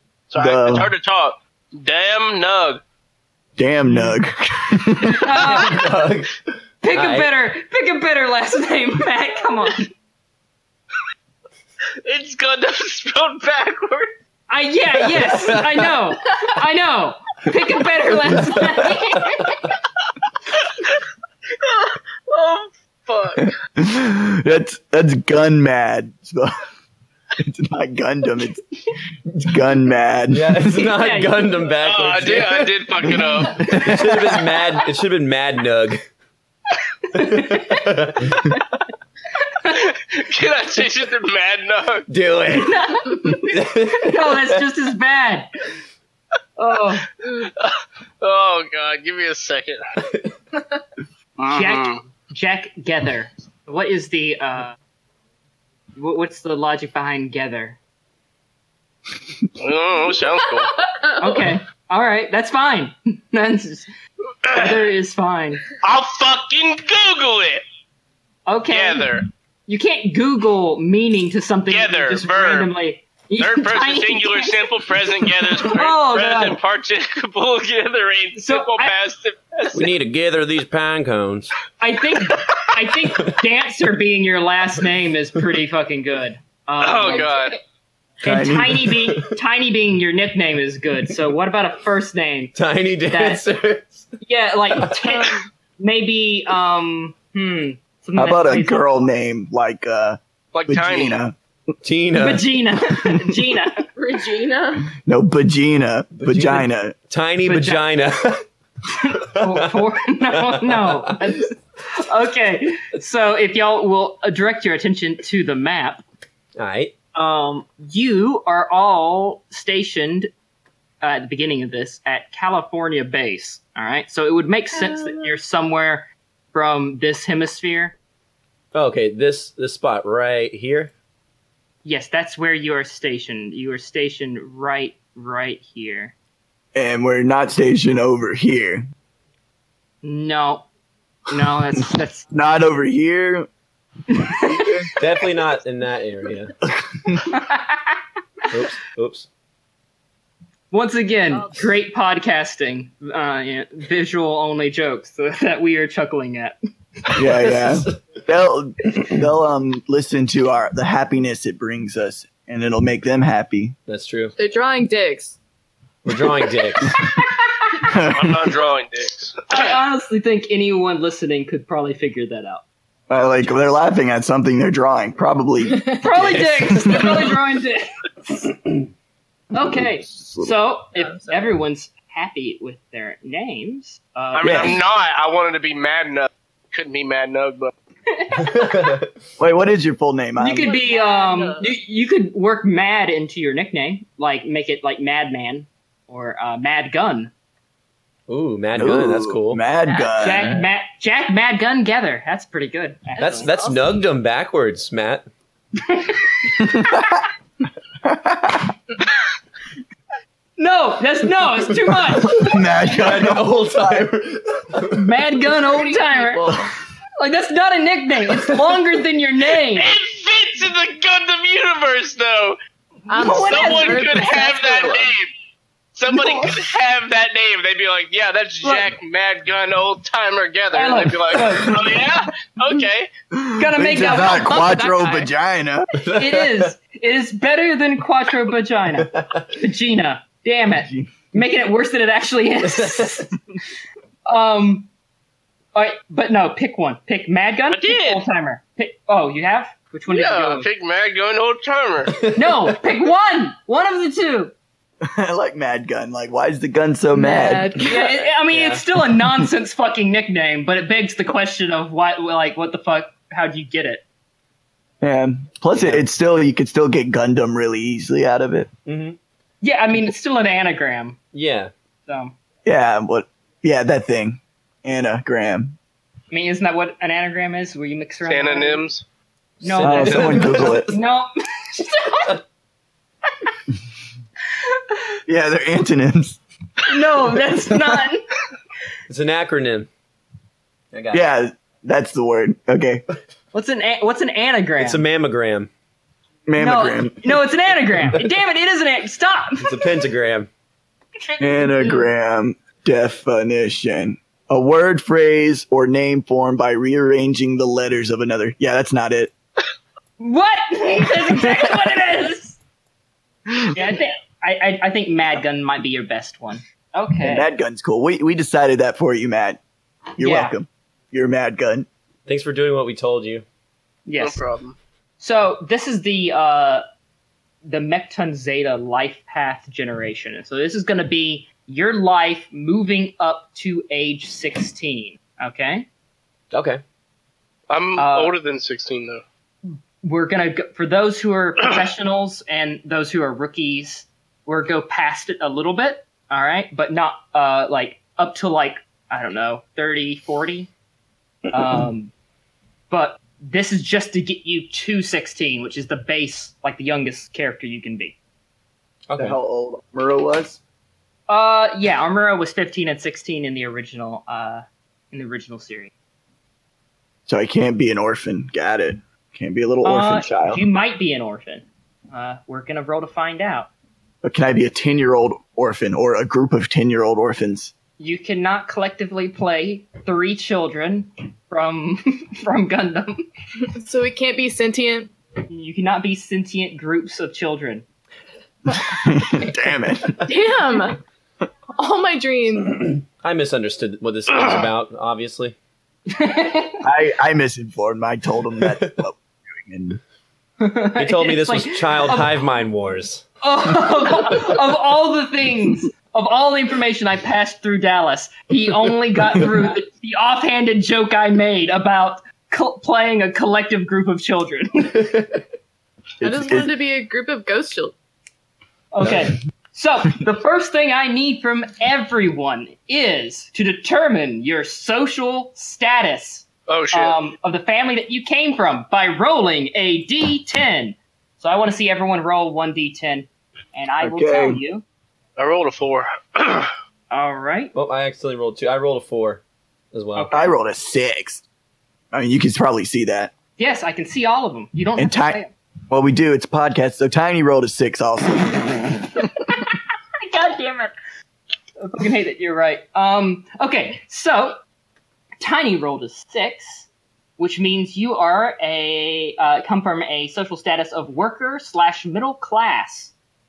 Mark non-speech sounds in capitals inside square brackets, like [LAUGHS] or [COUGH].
Sorry, Dem. it's hard to talk. Damn Nug. Damn Nug. [LAUGHS] Uh, pick All a right. better, pick a better last name, Matt. Come on. It's [LAUGHS] Gundam spelled backward. I yeah, yes, I know, I know. Pick a better last name. [LAUGHS] Oh fuck. that's that's gun mad. It's not [LAUGHS] it's not Gundam, it's, it's gun mad. Yeah, it's not Yeah, you- Oh, Gundam I backwards. did. I did fuck it up. [LAUGHS] It should have been mad. It should have been Mad Nug. Can I change it to Mad Nug? Do it. [LAUGHS] No, Oh, that's just as bad. Oh, Oh god, give me a second. Uh-huh. Mm-hmm. Jack Jack Gether. What is the uh wh- what's the logic behind Gether? Oh, sounds cool. [LAUGHS] Okay. All right, that's fine. [LAUGHS] that's Heather is fine. I'll fucking Google it. Okay. Gather. You can't Google meaning to something you Gather, just verb. randomly. [LAUGHS] Third person Tiny- singular simple present gathers Oh, present God. participle [LAUGHS] gather ain't So, simple I- past and present. We need to gather these pine cones. [LAUGHS] I think I think dancer being your last name is pretty fucking good. Um, Oh god. And Tiny. tiny being tiny being your nickname is good. So what about a first name? Tiny dancers. Yeah, like Tim, maybe um hmm. something [LAUGHS] How that about a plays- girl name like uh, Like tiny. Vagina? Tina. [LAUGHS] Regina, Gina, Regina. No, Vagina. Vagina. Tiny Vagi- vagina. [LAUGHS] [LAUGHS] For- for- no, no. Okay, so if y'all will uh, direct your attention to the map, All right. um, you are all stationed uh, at the beginning of this at California base. All right, so it would make sense that you're somewhere from this hemisphere. Okay, this this spot right here. Yes, that's where you are stationed. You are stationed right, right here. And we're not stationed over here. No, [LAUGHS] no, that's that's Not over here. Definitely not in that [LAUGHS] area. oops. Oops. once again Oops. great podcasting. Uh, yeah, visual only jokes [LAUGHS] that we are chuckling at. Yeah, yeah. they'll they'll um listen to our the happiness it brings us, and it'll make them happy. [LAUGHS] That's true. They're drawing dicks. We're drawing dicks. I'm not drawing dicks. I honestly think anyone listening could probably figure that [LAUGHS] out. I like they're laughing at something they're drawing. Probably Probably dicks. They're probably drawing dicks. okay, so if I'm sorry. everyone's happy with their names, uh, I mean Yeah. I'm not. I wanted to be mad nug. Couldn't be mad nug, [LAUGHS] but wait. What is your full name? you I'm- could be um, you, you could work mad into your nickname, like make it like Madman or uh, Mad Gun. Ooh, Mad Gun. That's Ooh, cool. Mad gun. Jack Mad Jack Mad Gun Gather. That's pretty good. that's actually. that's nugged them backwards, [LAUGHS] Matt. no, that's no, it's [LAUGHS] too much. [LAUGHS] Mad gun. whole time. Mad Gun old timer. Well, Like that's not a nickname. It's longer than [LAUGHS] your name. it fits in the Gundam universe though. I'm No one has Someone sorry, could but have that's that cool. name. Somebody could have that name. They'd be like, "Yeah, that's Look. Jack Mad Gun Old Timer Gather." And Look, They'd be like, look. "Oh yeah, okay." Gotta make Think that about one bump to that quattro guy. vagina. it is. It is better than Quattro Vagina. Vagina. Damn it. Making it worse than it [LAUGHS] actually is. um. All right, but no, pick one. Pick Mad Gun. I did. Old timer. Pick. Oh, you have. Which one did you Yeah, go? pick Mad Gun Old Timer. [LAUGHS] with? No, pick one. One of the two. [LAUGHS] I like Mad Gun. Like, why is the gun so mad? Yeah, it- I mean, Yeah. it's still a nonsense fucking nickname, but it begs the question of why. Like, what the fuck? How'd you get it? And plus, it, it's still you could still get Gundam really easily out of it. hmm Yeah, I mean, it's still an anagram. Yeah. So, I Yeah, what? Yeah, that thing, [LAUGHS] anagram. mean, isn't that what an anagram is? Where you mix around Synonyms. No, Oh, that's- someone Google it. No. [LAUGHS] Yeah, they're antonyms. no, that's not. It's an acronym. I got Yeah, that's the word. Okay, What's an a- what's an anagram? It's a mammogram. mammogram, No, no, it's an anagram. Damn it, it is an anagram. Stop. It's a [LAUGHS] pentagram. anagram definition. A word, phrase, or name formed by rearranging the letters of another. Yeah, that's not it. What? [LAUGHS] That's exactly what it is. Yeah, I think I, I, I think Mad Gun might be your best one. Okay. Mad Gun's cool. We we decided that for you, Matt. You're Yeah. welcome. You're Mad Gun. Thanks for doing what we told you. yes. No problem. So this is the uh, the Mechton Zeta life path generation. And So this is going to be your life moving up to age sixteen. Okay. Okay. I'm Uh, older than 16 though. we're gonna go, for those who are professionals and those who are rookies we're go past it a little bit all right but not uh like up to like i don't know 30 40 um but this is just to get you to 16 which is the base like the youngest character you can be Okay. old Murrow was? Uh, yeah, Armura was 15 and 16 in the original, uh, in the original series. So I can't be an orphan. Got it. Can't be a little orphan Uh, child. You might be an orphan. Uh, we're gonna roll to find out. But can I be a 10 year old orphan or a group of 10 year old orphans? [LAUGHS] You cannot collectively play three children from [LAUGHS] from Gundam. So it can't be sentient. You cannot be sentient groups of children. Damn it. Damn! [LAUGHS] All my dreams. I misunderstood what this [CLEARS THROAT] game's about. Obviously, I, I misinformed. I told him that what we were doing. [LAUGHS] And you told me It's this like, was child um, hive mind wars. of, of all the things, of all the information I passed through Dallas, he only [LAUGHS] got through the, the offhanded joke I made about co- playing a collective group of children. I it's- just wanted it's- to be a group of ghost children. Okay. So, the first thing I need from everyone is to determine your social status Oh shit. um, of the family that you came from by rolling a d10. So, I want to see everyone roll 1d10, and I will Okay. tell you. I rolled a four. All right. Well, I accidentally rolled two. I rolled a four as well. Okay. I rolled a six. I mean, you can probably see that. Yes, I can see all of them. You don't And have to ti- say 'em. Well, we do. It's a podcast. So Tiny rolled a six Oh. also. [LAUGHS] God damn it. I fucking hate that. You're right. Um, okay, so Tiny rolled a six, which means you are a uh, come from a social status of worker slash middle class,